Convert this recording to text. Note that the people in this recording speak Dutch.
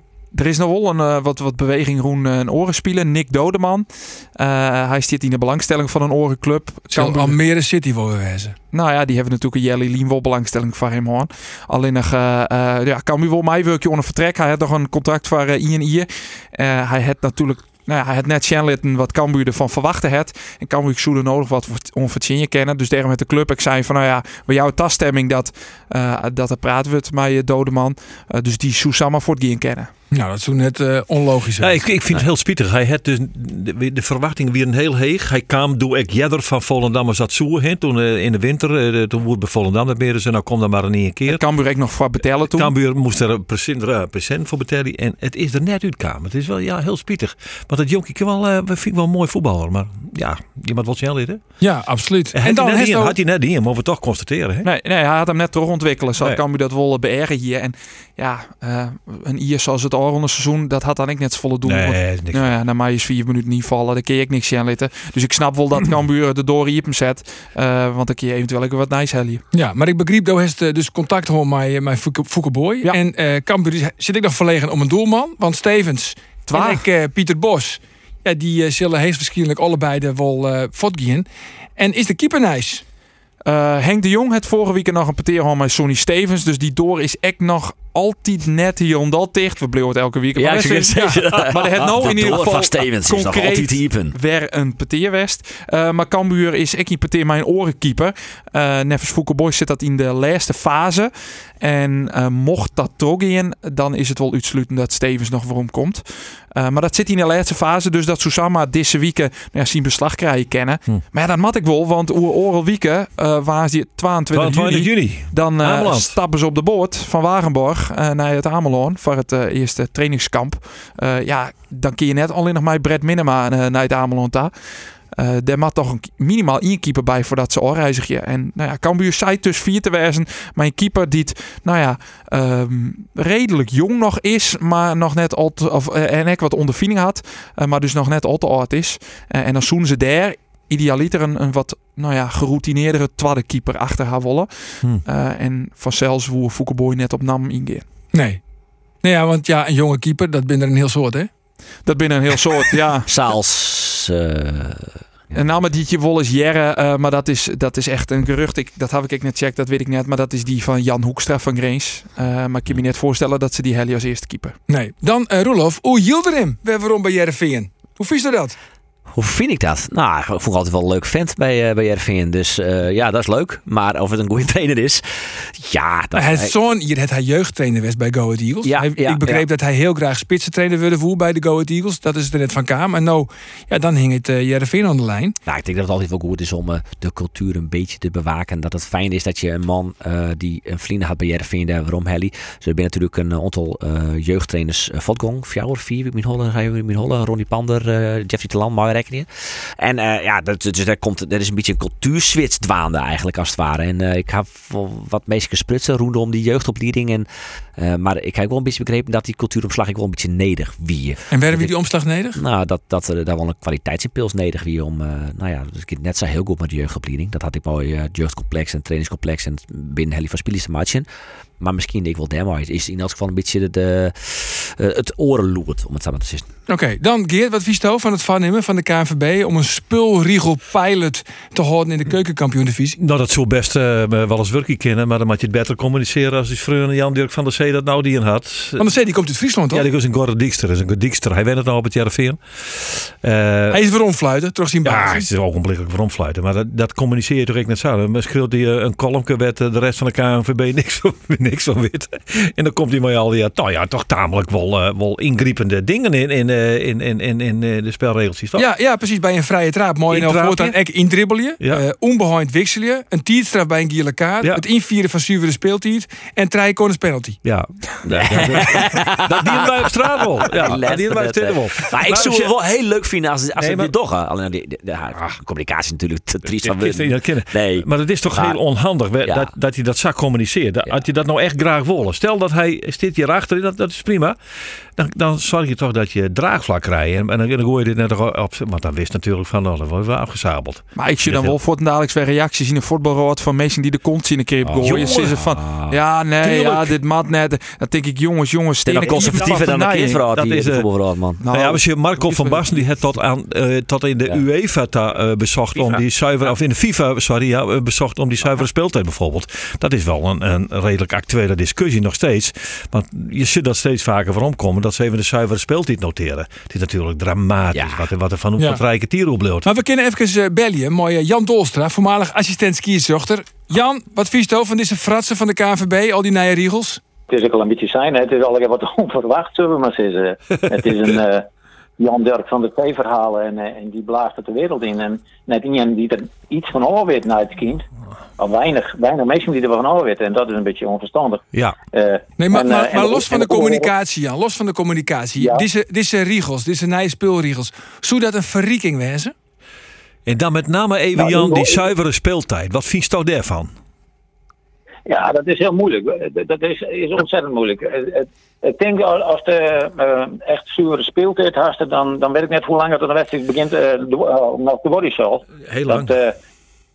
Er is nog wel een, eh, wat, wat beweging rond een orenspieler. Nick Dodeman. Eh, hij zit in de belangstelling van een orenclub. Cambuur- Almere City voor wezen. Nou ja, die hebben natuurlijk een Jelly Lien wel belangstelling voor hem hoor. Alleen nog, eh eh, ja, kan wel mij werkje onder vertrek. Hij had nog een contract voor uh, I en I. Eh, hij had natuurlijk, nou ja, hij had net Shanlitten wat Cambuur ervan verwachten had. En Cambuur zoede nodig wat onverzinnen kennen. Dus daarom met de club, ik zei van nou ja, bij jouw taststemming dat, eh, dat er praten we het met je dode man. Eh, dus die Susama voor het gaan kennen. Nou, dat is toen net eh, onlogisch. Ja, ik, ik vind het heel spietig. Hij had dus de, de verwachting weer een heel heeg. Hij kwam doe ik jeder van Volendam als dat heen. Toen eh, in de winter, eh, toen wordt bij Volendam dat meer. Dus nou kom dan maar een één keer. Cambuur ik nog voor betalen toen. Cambuur moest er een procent voor betalen. En het is er net uitkomen. Het is wel ja, heel spietig. Want het jonkie kan wel, vind ik wel een mooi voetballer. Maar ja, iemand wil snel hè? Ja, absoluut. En En dan had, hij net, had hij net niet, mogen we toch constateren. Hè? Nee, nee, hij had hem net terug ontwikkelen. Zo Nee. kan u dat wel beërgen hier. En ja, een Ier zoals het al seizoen, dat had dan ik net volle doen. Want, Nee, niks. nou ja, na mij is vier minuten niet vallen. Daar kun je ik niks aan litten. Dus ik snap wel dat Cambuur de door hier hem zet. Eh, want dan kun je eventueel ook wat nice hellen. Ja, maar ik begreep dat heeft eh, dus contact gewoon met, met Fouke- Fouke Boy. Ja. En eh Cambuur zit ik nog verlegen om een doelman. Want Stevens Twa. en ik, eh, Pieter Bos, ja, die eh, zullen heestwaarschijnlijk allebei de wel eh gaan. En is de keeper nice? Eh, Henk de Jong had vorige week nog een parteerhal met Sonny Stevens. Dus die door is echt nog altijd net hier omdat dicht. We bleven het elke week. Ja, maar dat het. maar had nou De in ieder geval van Stevens is concreet altijd typen. weer een parteerwest. Eh maar Cambuur is ik niet mijn orenkeeper. Eh Neves Foukeboy zit dat in de laatste fase. En eh, mocht dat in, dan is het wel uitsluitend dat Stevens nog waarom komt. Eh, maar dat zit in de laatste fase, dus dat Susama deze weken nou ja, zijn beslag krijgen kennen. Hm. Maar ja, dat mat ik wel, want oer oren weken uh, waar die 22 22 juli. juni. Dan stappen ze op de boot van Wagenborg eh, naar het Ameland voor het eh, eerste trainingskamp. Eh, ja, dan kun je net alleen nog maar Brett Minema naar het Ameland daar. Eh daar moet toch een, minimaal één keeper bij voordat ze oorreizigen. En nou ja, Cambuur zei dus vier te wijzen. Maar een keeper die, nou ja, ehm, redelijk jong nog is, maar nog net al te, of, en ik wat ondervinding had, maar dus nog net al te oud is. En dan zoen ze daar idealiter een, een wat nou ja, geroutineerdere tweede keeper achter haar willen. Hm. Uh, en vanzelfs hoe Foukeboy net op nam ingaan. Nee. Nee, ja, want ja, een jonge keeper, dat ben er een heel soort, hè? Dat binnen een heel soort, ja. Saals. eh, Een naam die je wel is Jerre, uh, maar dat is, dat is echt een gerucht. Ik, dat heb ik net check, dat weet ik net. Maar dat is die van Jan Hoekstra van Greens. Uh, maar ik kan me net voorstellen dat ze die Helly als eerste keeper. Nee. Dan uh, Roelof, hoe hield er hem? We waarom bij Jereveen. Hoe vies er dat? Hoe vind ik dat? Nou, ik vond het altijd wel een leuk vent bij, uh, bij RVN. Dus uh, ja, dat is leuk. Maar of het een goede trainer is, ja. Dat, hij zoon, hier had hij jeugdtrainer was bij Go Ahead Eagles. Ja, hij, ja, ik begreep ja. dat hij heel graag spitsentrainer wilde voeren bij de Go Ahead Eagles. Dat is er net van kwam. En nou, ja, dan hing het uh, Jereveen aan de lijn. Nou, ik denk dat het altijd wel goed is om uh, de cultuur een beetje te bewaken. Dat het fijn is dat je een man die een vrienden had bij daar waarom Helly. Dus er zijn natuurlijk een aantal jeugdtrainers, uh, Vodgong, vier, vier, Hollen, Ronnie Pander, Jeffrey Telan, rekeningen. En uh, ja, dat, dus daar komt, er is een beetje een cultuurswitch dwaande eigenlijk als het ware. En uh, ik heb wat meisjes sprutsen rondom die jeugdopleiding. En, uh, maar ik heb wel een beetje begrepen dat die cultuuromslag ik wel een beetje nederig wie. En werden we die omslag nederig? Nou, dat, dat er daar wel een kwaliteitsimpuls nederig wie om, nou ja, dus ik net zo heel goed met de jeugdopleiding. Dat had ik mooi het jeugdcomplex en trainingscomplex en binnen Helly van Spielers te matchen. Maar misschien ik wel daarmee is in elk geval een beetje de, de, het oren loert, om het maar te zeggen. Oké, dan Geert, wat vies van het voornemen van de KNVB om een spulriegel-pilot te houden in de keukenkampioen-divisie? Nou, dat zou best eh, wel eens werken kennen, maar dan moet je het beter communiceren als die vrienden Jan Dirk van der Zee dat nou die in had. Van der Zee die komt uit Friesland, toch? Ja, die was een Gordon Dijkster. is een goed Dijkster. Hij went het nou op het Jarreveen. Uh, hij is weer omfluiten, terug zien Ja, hij is ogenblikkelijk weer omfluiten. Maar dat, dat communiceer je toch echt net zo. Maar schreeuwt hij een kolomke werd de rest van de KNVB niks van, niks van weten. En dan komt hij maar al die, nou ja, toch tamelijk wel, uh, wel ingriepende dingen in, in, in, in, in, in de spelregeltjes. Toch? Ja, ja, precies. Bij een vrije traap. Mooi en nou voortaan ek indribbelen. Ja. Uh, onbehoond wisselen. Een tijdstraf bij een gele kaart. Ja. Het invieren van zuivere speeltijd. En drie corners penalty. Ja. dat dienen wij op straat wel. Ja, dat dienen wij op straat wel. Maar ik zou het wel heel leuk vinden als, als nee, het toch. Alleen de, de, de, communicatie natuurlijk te triest van willen. Nee. Maar het is toch heel onhandig dat, dat hij dat zak communiceert. Had hij dat nou echt graag willen. Stel dat hij zit hier achter, dat, dat is prima. Dan, dan zorg je toch dat je draagvlak krijgt. En, en dan, dan gooi je dit net op. Want dan wist natuurlijk van, dan wordt wel afgezabeld. Maar ik zie dan wel voor het dadelijks weer reacties in de voetbalrood van mensen die de kont zien een keer oh, gooien. Ze van, ja, nee, ja, dit mat net. Dan denk ik, jongens, jongens, stenen conservatiever dan een. Dat is voetbalrood, man. Nou, ja, als je Marco van Basten die het tot, aan, uh, tot in de ja. UEFA uh, bezocht om die zuiver, of in de FIFA, sorry, ja, bezocht om die zuivere speeltijd bijvoorbeeld. Dat is wel een, een redelijk actuele discussie nog steeds. Want je ziet dat steeds vaker voor omkomen dat ze even de zuivere speeltijd noteren. Het is natuurlijk dramatisch ja. wat, wat er van ja. rijke tieren opleeuwt. Maar we kunnen even uh, bellen. Mooie Jan Dolstra, voormalig assistent skierzochter. Jan, wat vies je van deze fratsen van de KNVB, al die nieuwe regels? Het is ook al een beetje zijn. Hè? Het is al wat onverwacht, zullen we maar zeggen. het is een... Jan Dirk van de P verhalen en, en die blaast het de wereld in. En net iemand die er iets van over weet naar het kind. Al weinig, weinig mensen die er van over weten. En dat is een beetje onverstandig. Ja. Uh, nee, maar, en, maar, maar los van de communicatie, Jan. Los van de communicatie. Ja. Deze, deze regels, deze nieuwe speelregels. Zou dat een verrieking wezen? En dan met name even nou, Jan, die zuivere speeltijd. Wat vindt u daarvan? Ja, dat is heel moeilijk. Dat is, is ontzettend moeilijk. Ik denk als de uh, echt zure speeltijd hast, dan, dan weet ik net hoe lang het de wedstrijd begint uh, de, uh, nog te worden zal. Heel lang. Dat,